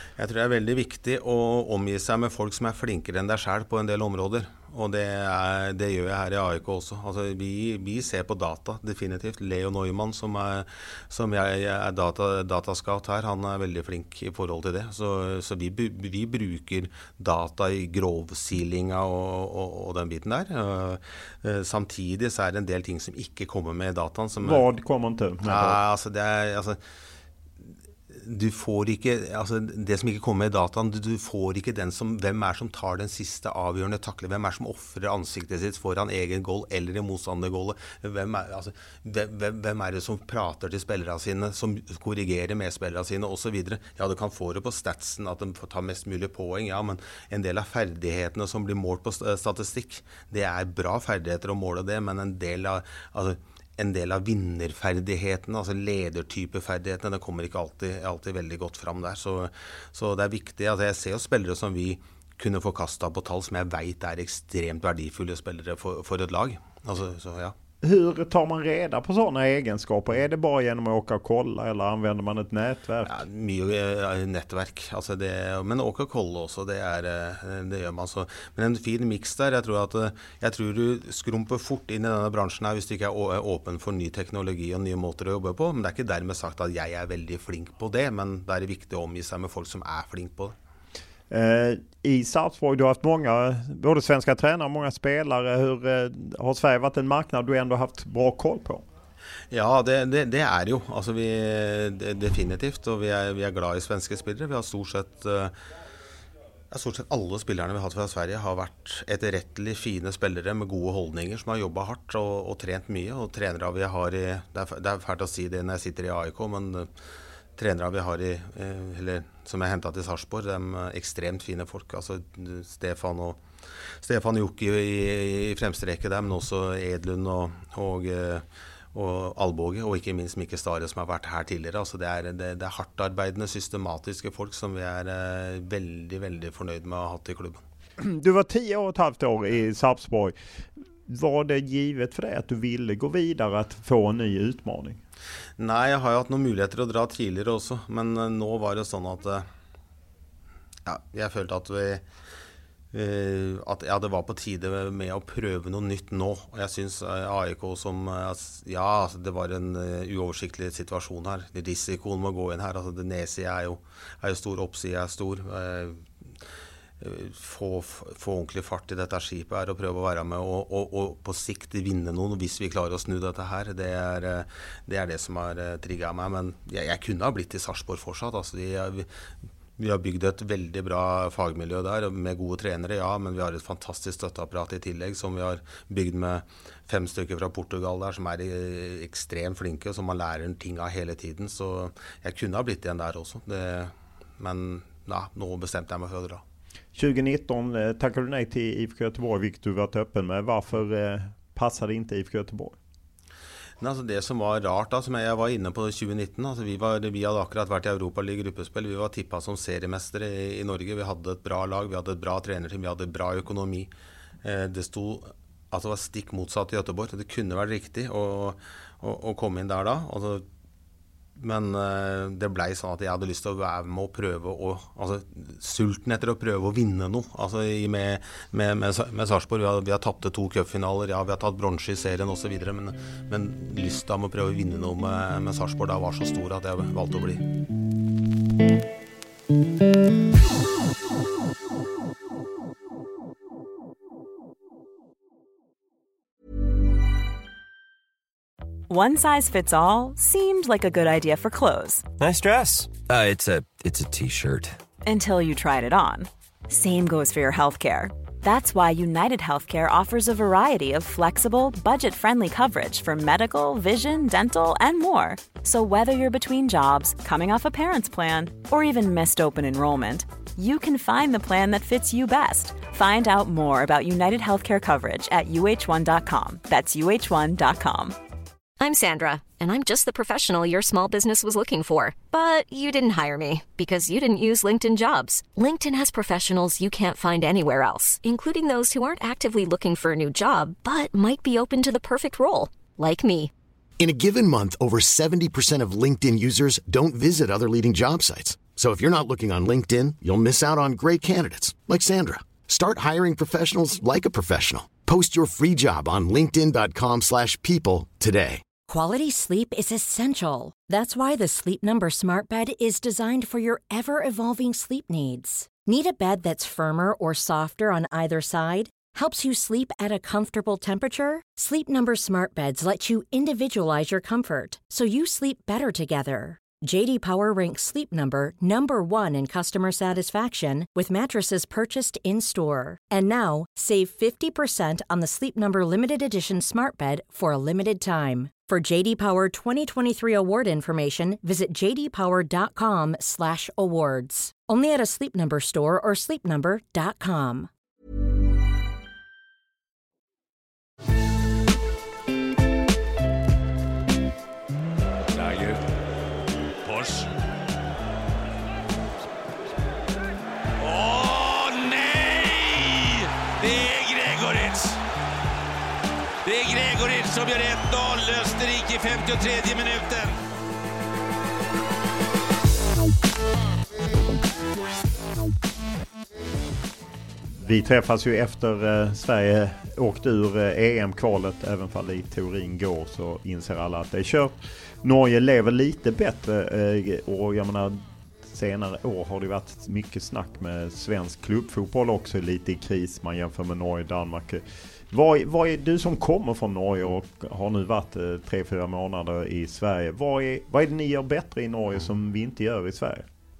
Jeg tror det er veldig viktig å omgi seg med folk som er flinkere enn deg sjøl på en del områder. Og det, er, det, gjør jeg her i AIK også. Altså, vi, vi, ser på data, definitivt. Leo Neumann, som er, som jeg, jeg er data, datascout her, han er veldig flink i forhold til det. Så, så vi, vi, bruker data i grovsilinga og, og, og, den biten der. Uh, samtidig så er det en del ting som ikke kommer med i dataen. Hva kommer til? Ja, altså, det er, altså, du får ikke altså Det som ikke kommer med dataen, du, får ikke den som Hvem er som tar den siste avgjørende takle? Hvem er som ofrer ansiktet sitt foran egen goal eller i motstandergoalet? Hvem, er, altså, hvem, hvem, er det som prater til spillerne sine, som korrigerer medspillerne sine osv.? Ja, du kan få det på statsen at de får ta mest mulig poeng, ja, men en del av ferdighetene som blir målt på statistikk, det er bra ferdigheter å måle det, men en del av altså, en del av vinnerferdighetene, altså ledertypeferdighetene, det kommer ikke alltid, alltid, veldig godt fram der. Så, så det er viktig. Altså jeg ser jo spillere som vi kunne få kasta på tall, som jeg veit er ekstremt verdifulle spillere for, for et lag. Altså, så ja. Hur tar man reda på sånne egenskaper? Er det bare gjennom å åke og kolla, eller anvender man et nettverk? Ja, mye nätverk. Altså det, men åke og kolla også, det, er, eh, det, gjør man så. Men en fin mix der. Jeg tror, att, jag tror du skrumper fort inn i denne bransjen her hvis du ikke er åpen for ny teknologi og nye måter å jobbe på. Men det er ikke dermed sagt at jeg er veldig flink på det, men det er viktig å omgi seg med folk som er flink på det. Eh, I Sarpsborg, du har haft många, både svenska tränare och många spelare. Hur, eh, har Sverige varit en marknad du ändå haft bra koll på? Ja, det, det, det er jo. Altså vi, det, definitivt. Og vi er, vi er, glad i svenske spillere. Vi har stort sett uh, Stort sett alle spillerne vi har hatt fra Sverige, har vært etterrettelig fine spillere med gode holdninger, som har jobba hardt og, og, trent mye. Og trenere vi har i Det er, det er fælt å si det når jeg sitter i AIK, men trenere vi har i, uh, eller som jeg henta til Sarpsborg. De er ekstremt fine folk. altså Stefan og Stefan Jokke i, i fremste rekke der, men også Edlund og, og, og Alboge. og ikke minst Mikke Stare, som har vært her tidligere. altså Det er, det, det er hardtarbeidende, systematiske folk som vi er eh, veldig veldig fornøyd med å ha hatt i klubben. Du var ti og et halvt år i Sarpsborg. Var det givet for deg at du ville gå videre, at få en ny utfordring? Nei, jeg har jo hatt noen muligheter å dra tidligere også, men eh, nå var det sånn at eh, ja, jeg følte at vi Uh, at ja, det var på tide med å prøve noe nytt nå. Og jeg syns AIK som Ja, altså, det var en uoversiktlig situasjon her. Risikoen med å gå inn her. altså Nedsida er, er, jo stor, oppsida er stor få, få, ordentlig fart i dette skipet her og prøve å være med og, og, og, på sikt vinne noen hvis vi klarer å snu dette her. Det er det, er det som har eh, trigga meg. Men jeg, jeg, kunne ha blitt i Sarpsborg fortsatt. Altså, vi, vi, har bygd et veldig bra fagmiljø der med gode trenere, ja. Men vi har et fantastisk støtteapparat i tillegg som vi har bygd med fem stykker fra Portugal der som er eh, ekstremt flinke, som man lærer ting av hele tiden. Så jeg kunne ha blitt igjen der også. Det, men ja, nå bestemte jeg meg for å dra. 2019 eh, tackade du nej till IFK Göteborg, vilket du varit öppen med. Varför eh, passade inte IFK Göteborg? Men altså det som var rart, da, som jeg var inne på 2019 altså vi, var, vi hadde akkurat vært i Europaliga gruppespill. Vi var tippa som seriemestere i, i, Norge. Vi hadde et bra lag, vi hadde et bra trenerteam, vi hadde bra økonomi. Eh, det sto det var stikk motsatt i Göteborg. Det kunne vært riktig å, å, å komme inn der. Altså, men uh, det blei sånn at jeg hadde lyst til å være med og prøve å altså, Sulten etter å prøve å vinne noe. Altså, med med, med, med Sarpsborg. Vi har, vi har tapte to cupfinaler, ja, vi har tatt bronse i serien osv. Men, men lysta med å prøve å vinne noe med, med Sarpsborg da var så stor at jeg valgte å bli. One size fits all seemed like a good idea for clothes. Nice dress. Uh, it's a it's a t-shirt. Until you tried it on. Same goes for your healthcare. That's why United Healthcare offers a variety of flexible, budget-friendly coverage for medical, vision, dental, and more. So whether you're between jobs, coming off a parent's plan, or even missed open enrollment, you can find the plan that fits you best. Find out more about United Healthcare coverage at uh1.com. That's uh1.com. I'm Sandra, and I'm just the professional your small business was looking for. But you didn't hire me because you didn't use LinkedIn jobs. LinkedIn has professionals you can't find anywhere else, including those who aren't actively looking for a new job but might be open to the perfect role, like me. In a given month, over 70% of LinkedIn users don't visit other leading job sites. So if you're not looking on LinkedIn, you'll miss out on great candidates like Sandra. Start hiring professionals like a professional. Post your free job on linkedin.com/people today. Quality sleep is essential. That's why the Sleep Number Smart Bed is designed for your ever-evolving sleep needs. Need a bed that's firmer or softer on either side? Helps you sleep at a comfortable temperature? Sleep Number Smart Beds let you individualize your comfort so you sleep better together. JD Power ranks Sleep Number number 1 in customer satisfaction with mattresses purchased in-store. And now, save 50% on the Sleep Number limited edition Smart Bed for a limited time. For JD Power 2023 award information, visit jdpower.com/awards. Only at a Sleep Number store or sleepnumber.com. i 53 minuten. Vi träffas ju efter eh, Sverige åkte ur eh, EM-kvalet. Även fall det i teorin går så inser alla att det är kört. Norge lever lite bättre eh, och jag menar senare år har det varit mycket snack med svensk klubbfotboll också lite i kris. Man jämför med Norge Danmark. Vad, vad är du som kommer från Norge och har nu varit eh, tre, fyra månader i Sverige. Vad är, vad är det ni gör bättre i Norge som vi inte gör i Sverige?